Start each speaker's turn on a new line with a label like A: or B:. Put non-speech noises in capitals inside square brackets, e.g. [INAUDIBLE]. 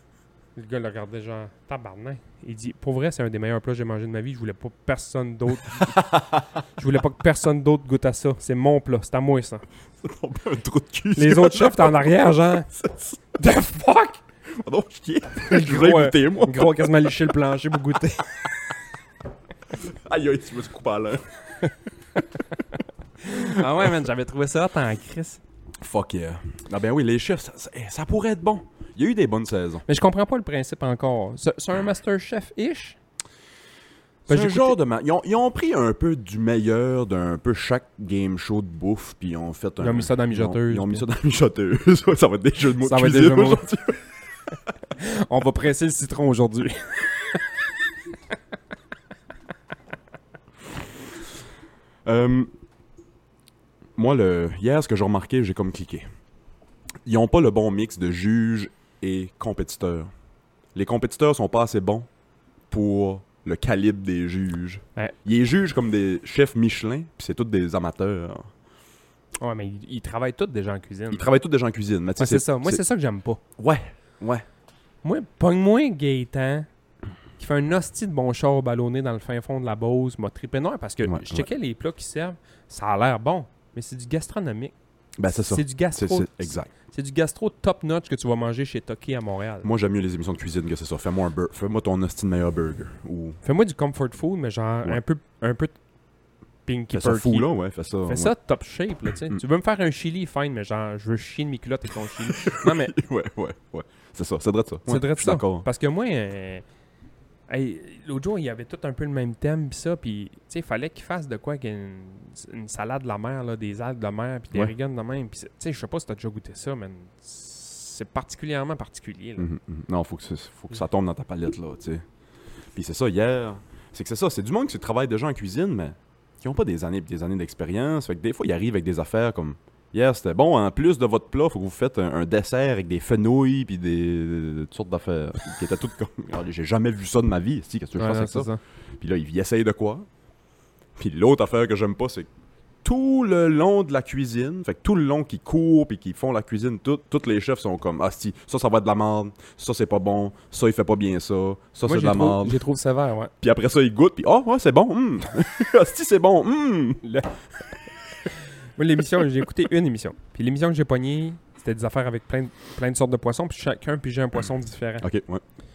A: Le gars le regardait genre Tabarnak. Il dit Pour vrai, c'est un des meilleurs plats que j'ai mangé de ma vie. Je voulais pas personne d'autre. je voulais pas que personne d'autre goûte à ça. C'est mon plat, c'est à moi ça.
B: On met un trou de cul.
A: Les autres chefs, t'es en arrière, genre.
B: [LAUGHS]
A: The fuck!
B: Pardon, je chiais. [LAUGHS] Je
A: Gros,
B: voudrais
A: euh,
B: goûter, moi.
A: Gros, quasiment liché le plancher pour goûter.
B: Aïe, aïe, tu me coupes à l'air.
A: Ah ouais, man, j'avais trouvé ça hot en crise.
B: Fuck yeah. Ah ben oui, les chefs, ça, ça- eh, ça pourrait être bon. Il y a eu des bonnes saisons.
A: Mais je comprends pas le principe encore. C'est c'est un Masterchef-ish? Ben,
B: C'est un
A: j'écoutais-
B: genre de... ma- Ils ont, ils ont pris un peu du meilleur d'un peu chaque game show de bouffe, puis ils ont fait un...
A: Ils ont mis ça dans la
B: ils ont-
A: mijoteuse,
B: Ils ont mis
A: puis-
B: ça dans la mijoteuse. [LAUGHS] Ouais, ça va être des jeux de mots
A: Ça
B: de
A: va être des
B: cuisine
A: jeux de mots.
B: aujourd'hui.
A: [LAUGHS] On va presser le citron aujourd'hui.
B: Euh, moi, le... hier, ce que j'ai remarqué, j'ai comme cliqué. Ils ont pas le bon mix de juges et compétiteurs. Les compétiteurs sont pas assez bons pour le calibre des juges.
A: Ouais.
B: Ils les jugent comme des chefs Michelin, puis c'est tous des amateurs.
A: [LAUGHS] Ouais, mais ils, ils travaillent tous déjà en cuisine.
B: Ils travaillent tous déjà en cuisine. mais tu sais,
A: Ouais, c'est ça. Moi, c'est ça que j'aime pas.
B: Ouais, ouais.
A: Moi, pogne-moi Gaétan, qui fait un hostie de bon char ballonné dans le fin fond de la Beauce, m'a trippé noir parce que
B: Ouais,
A: je checkais les plats qui servent, ça a l'air bon, mais c'est du gastronomique.
B: Ben, c'est ça.
A: C'est du gastro.
B: C'est- c'est- exact.
A: C'est du gastro top notch que tu vas manger chez Toki à Montréal.
B: Moi, j'aime mieux les émissions de cuisine que c'est ça. Fais-moi un bur- Fais-moi ton hostie de meilleur burger. Ou...
A: Fais-moi du comfort food, mais genre
B: Ouais.
A: un peu un peu pinky
B: Fais ça
A: perky.
B: fou, là, ouais. Fais ça.
A: Fais
B: ouais.
A: ça top shape, là, tu sais.
B: Mm.
A: Tu veux me faire un chili, fine, mais genre, je veux chier de mes culottes avec ton
B: [LAUGHS]
A: chili. non, mais
B: [LAUGHS] ouais, ouais, ouais. C'est ça. C'est vrai de ça.
A: c'est
B: Ouais,
A: vrai
B: je suis
A: ça.
B: d'accord.
A: Parce que moi, euh, hey, l'autre jour, il y avait tout un peu le même thème, pis ça, pis, tu sais, il fallait qu'il fasse de quoi, qu'une une salade de la mer, là, des algues de la mer, pis des
B: Ouais.
A: riganes de la mer, pis, c'est- tu sais, je sais pas si t'as déjà goûté ça, mais c'est particulièrement particulier, là.
B: Mhm, mhm. Non, faut que, ça- faut que ça tombe dans ta palette, là, tu sais. Puis c'est ça, hier. C'est que c'est ça. C'est du monde qui travaille déjà en cuisine, mais qui ont pas des années et des années d'expérience. Fait que des fois, ils arrivent avec des affaires comme. Hier, c'était bon, en plus de votre plat, faut que vous faites un, un dessert avec des fenouilles puis des, toutes sortes d'affaires. qui étaient toutes comme. Ah, J'ai jamais vu ça de ma vie, si, qu'est-ce que je
A: Ouais,
B: fasse
A: non,
B: avec
A: c'est
B: ça?
A: ça.
B: Puis là, il essaye de quoi? Puis l'autre affaire que j'aime pas, c'est que tout le long de la cuisine, fait que tout le long qu'ils courent puis qu'ils font la cuisine, tout- tous les chefs sont comme Ah, si, ça, ça va être de la merde, ça, c'est pas bon, ça, il fait pas bien ça, ça,
A: Moi,
B: c'est
A: j'ai
B: de la
A: trouve,
B: merde.
A: j'ai trouve sévère, ouais.
B: Puis après ça, ils goûtent, puis oh, ouais, c'est bon, [LAUGHS] hum. Asti, c'est bon, hum.
A: Moi, l'émission, j'ai écouté une émission. Puis l'émission que j'ai pognée, c'était des affaires avec plein de, plein de sortes de poissons. Puis chacun pigeait un poisson différent.
B: Ok, ouais.